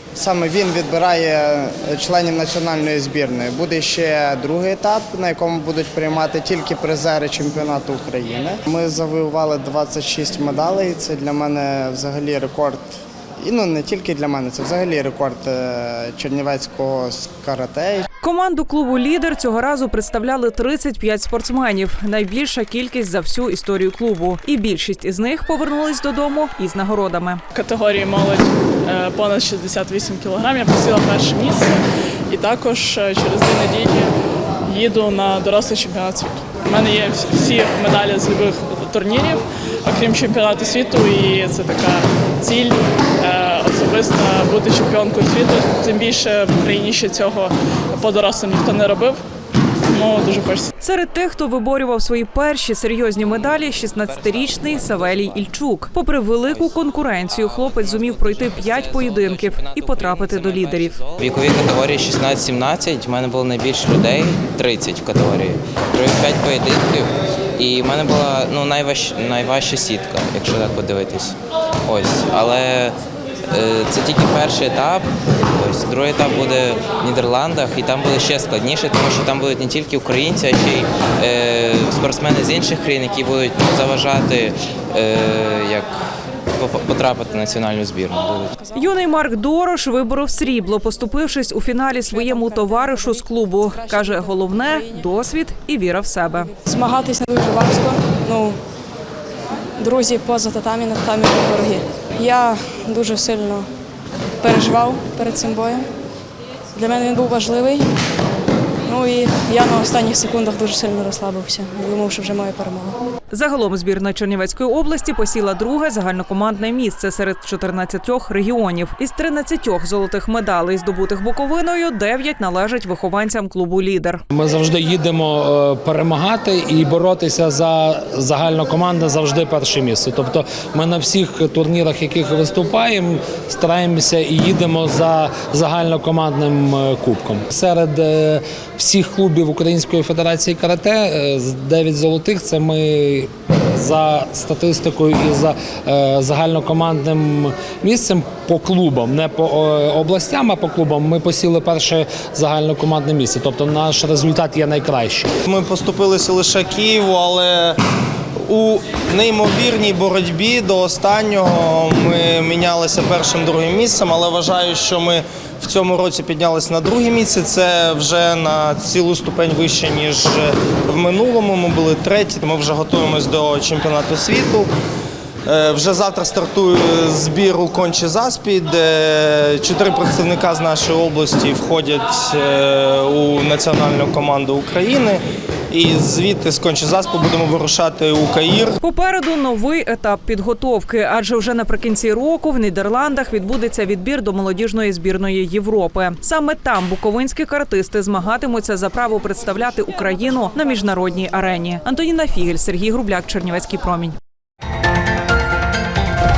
Саме він відбирає членів національної збірної. Буде ще другий етап, на якому будуть приймати тільки призери чемпіонату України. Ми завоювали 26 медалей. Це для мене взагалі рекорд. І ну не тільки для мене, це взагалі рекорд е, чернівецького карате. Команду клубу Лідер цього разу представляли 35 спортсменів. Найбільша кількість за всю історію клубу. І більшість із них повернулись додому із нагородами. категорії молодь е, понад 68 кг. Я посіла перше місце. І також е, через дві неділі їду на дорослий чемпіонат світу. У мене є всі- медалі з любих турнірів, окрім чемпіонату світу. І це така ціль особиста бути чемпіонкою світу. Тим більше в Україні ще цього по дорослим ніхто не робив. Тому дуже хочеться. Серед тих, хто виборював свої перші серйозні медалі, 16-річний Савелій Ільчук. Попри велику конкуренцію, хлопець зумів пройти 5 поєдинків і потрапити до лідерів. В віковій категорії 16-17 в мене було найбільше людей 30 в категорії. Провів 5 поєдинків. І в мене була ну, найваж, найважча сітка, якщо так подивитись. Ось. Але це тільки перший етап. Ось другий етап буде в Нідерландах, і там буде ще складніше, тому що там будуть не тільки українці, а ще й е, спортсмени з інших країн, які будуть заважати е, як потрапити в національну збірну. Юний Марк Дорош виборов срібло, поступившись у фіналі своєму товаришу з клубу. каже, головне досвід і віра в себе. Змагатись не дуже важко. Ну, друзі поза татамі, на татамі вороги. Я дуже сильно переживав перед цим боєм. Для мене він був важливий. Ну і я на останніх секундах дуже сильно розслабився. Думав, що вже моя перемога. Загалом збірна Чернівецької області посіла друге загальнокомандне місце серед 14 регіонів. Із 13 золотих медалей, здобутих Буковиною, 9 належать вихованцям клубу Лідер. Ми завжди їдемо е, перемагати і боротися за загальну команду завжди перше місце. Тобто ми на всіх турнірах, яких виступаємо, стараємося і їдемо за загальнокомандним е, кубком. Серед е, всіх клубів Української федерації карате е, 9 золотих це ми за статистикою і за е, загальнокомандним місцем по клубам, не по е, областям, а по клубам. Ми посіли перше загальнокомандне місце. Тобто наш результат є найкращий. Ми поступилися лише Києву, але у неймовірній боротьбі до останнього ми мінялися першим другим місцем, але вважаю, що ми в цьому році піднялися на друге місце. Це вже на цілу ступень вище, ніж в минулому. Ми були треті. Ми вже готуємось до чемпіонату світу. Е, Вже завтра стартує збір у кончі заспі, де чотири представника з нашої області входять е, у національну команду України. І звідти з кончі заспу будемо вирушати у Каїр. Попереду новий етап підготовки, адже вже наприкінці року в Нідерландах відбудеться відбір до молодіжної збірної Європи. Саме там буковинські каратисти змагатимуться за право представляти Україну на міжнародній арені. Антоніна Фігель, Сергій Грубляк, Чернівецький промінь.